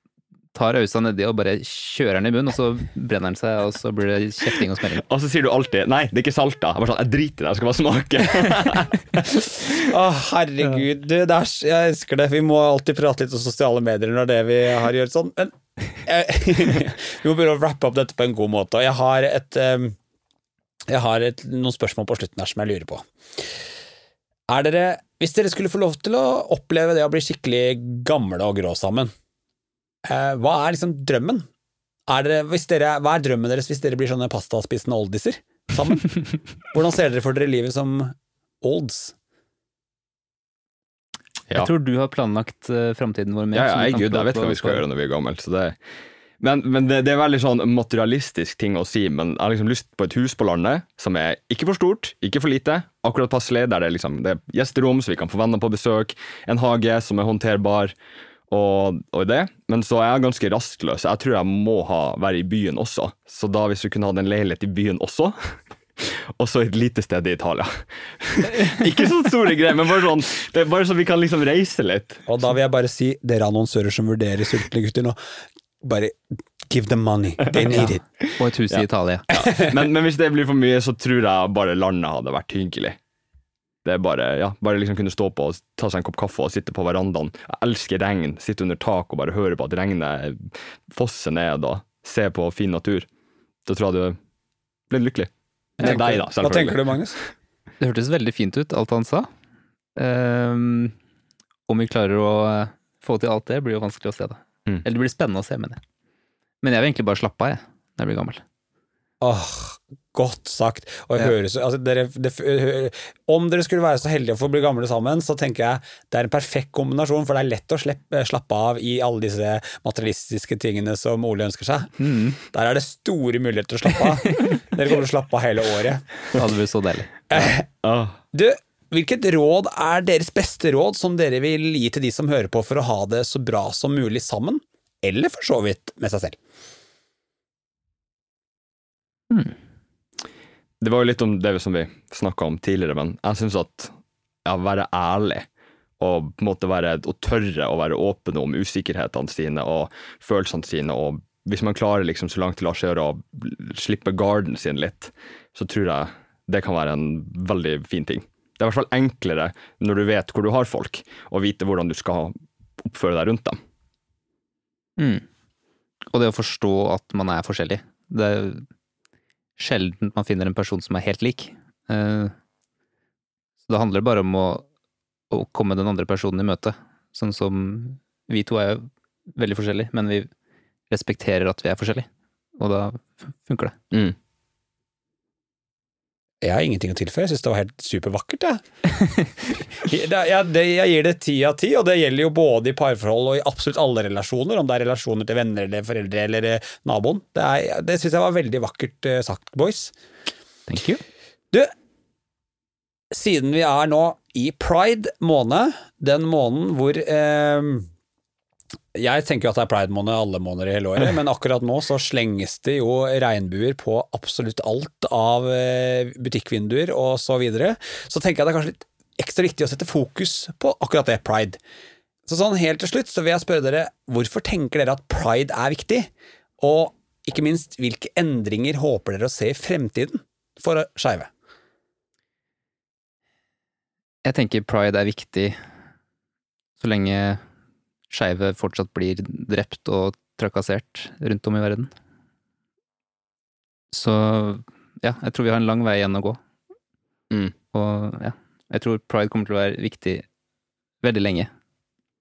Tar øysa nedi og bare kjører den i munnen, og så brenner den seg, og så blir det kjefting og smelling. Og så sier du alltid 'nei, det er ikke salta'. Jeg, bare sånn, jeg driter i det, jeg skal bare smake. Å, herregud. Du, det er, jeg elsker det. Vi må alltid prate litt om sosiale medier når det er det vi har gjort sånn. Men eh, vi må begynne å wrappe opp dette på en god måte. Og jeg har, et, eh, jeg har et, noen spørsmål på slutten her som jeg lurer på. Er dere Hvis dere skulle få lov til å oppleve det å bli skikkelig gamle og grå sammen, eh, hva er liksom drømmen? Er dere, hvis dere, hva er drømmen deres hvis dere blir sånne pastaspisende oldiser sammen? Hvordan ser dere for dere livet som olds? Ja. Jeg tror du har planlagt uh, framtiden vår mer. Ja, ja, jeg, gud, jeg vet hva vi skal gjøre når vi er gamle. Så det, men men det, det er veldig sånn materialistisk ting å si, men jeg har liksom lyst på et hus på landet som er ikke for stort, ikke for lite, akkurat passelig, der det liksom, det er gjesterom, så vi kan få venner på besøk, en hage som er håndterbar, og, og det. Men så er jeg ganske rastløs. Jeg tror jeg må ha, være i byen også. Så da hvis vi kunne hatt en leilighet i byen også og så et lite sted i Italia. ikke så store greier, men bare sånn det er bare så vi kan liksom reise litt. Og da vil jeg bare si, dere annonsører som vurderer sultne gutter nå, bare give them money, they need it. Og et hus i Italia. Men, men hvis det blir for mye, så tror jeg bare landet hadde vært hyggelig. Det er bare, ja, bare liksom kunne stå på og ta seg en kopp kaffe og sitte på verandaen. Jeg elsker regn. Sitte under tak og bare høre på at regnet fosser ned og se på fin natur. Da tror jeg du blir lykkelig. Deg, da, Hva tenker du, Magnus? Det hørtes veldig fint ut, alt han sa. Um, om vi klarer å eh, få til alt det, blir jo vanskelig å se, da. Mm. Eller det blir spennende å se, mener jeg. Men jeg vil egentlig bare slappe av, jeg, når jeg blir gammel. Åh, godt sagt. Og Ja. høres, altså dere, det, om dere skulle være så heldige å få bli gamle sammen, så tenker jeg det er en perfekt kombinasjon, for det er lett å slippe, slappe av i alle disse materialistiske tingene som Ole ønsker seg. Der er det store muligheter til å slappe av. dere kommer til å slappe av hele året. Det hadde blitt så deilig. Ja. Du, hvilket råd er deres beste råd som dere vil gi til de som hører på for å ha det så bra som mulig sammen, eller for så vidt med seg selv? Det var jo litt om det som vi snakka om tidligere, men jeg syns at ja, være ærlig og på en måte være, og tørre å være åpen om usikkerhetene sine og følelsene sine, og hvis man klarer liksom så langt det lar seg gjøre å slippe garden sin litt, så tror jeg det kan være en veldig fin ting. Det er i hvert fall enklere når du vet hvor du har folk, og vite hvordan du skal oppføre deg rundt dem. Mm. Og det å forstå at man er forskjellig. Det er sjelden man finner en person som er helt lik. Eh, Så det handler bare om å, å komme den andre personen i møte. Sånn som vi to er jo veldig forskjellige, men vi respekterer at vi er forskjellige. Og da funker det. Mm. Jeg har ingenting å tilføye, jeg syns det var helt supervakkert, jeg. Det- jeg, jeg gir det ti av ti, og det gjelder jo både i parforhold og i absolutt alle relasjoner, om det er relasjoner til venner eller foreldre eller eh, naboen. Det, er- det syns jeg var veldig vakkert eh, sagt, boys. Thank you. Du, siden vi er nå i pride måned, den måneden hvor eh, Jeg tenker jo at det er pride måned alle måneder i hele året, men akkurat nå så slenges det jo regnbuer på absolutt alt av eh, butikkvinduer og så videre. Så tenker jeg det er kanskje litt ekstra viktig å sette fokus på akkurat det, pride. Så sånn helt til slutt så vil jeg spørre dere, hvorfor tenker dere at pride er viktig? Og ikke minst, hvilke endringer håper dere å se i fremtiden for skeive? Jeg tenker pride er viktig så lenge skeive fortsatt blir drept og trakassert rundt om i verden. Så ja, jeg tror vi har en lang vei igjen å gå. Mm. Og ja, jeg tror pride kommer til å være viktig veldig lenge.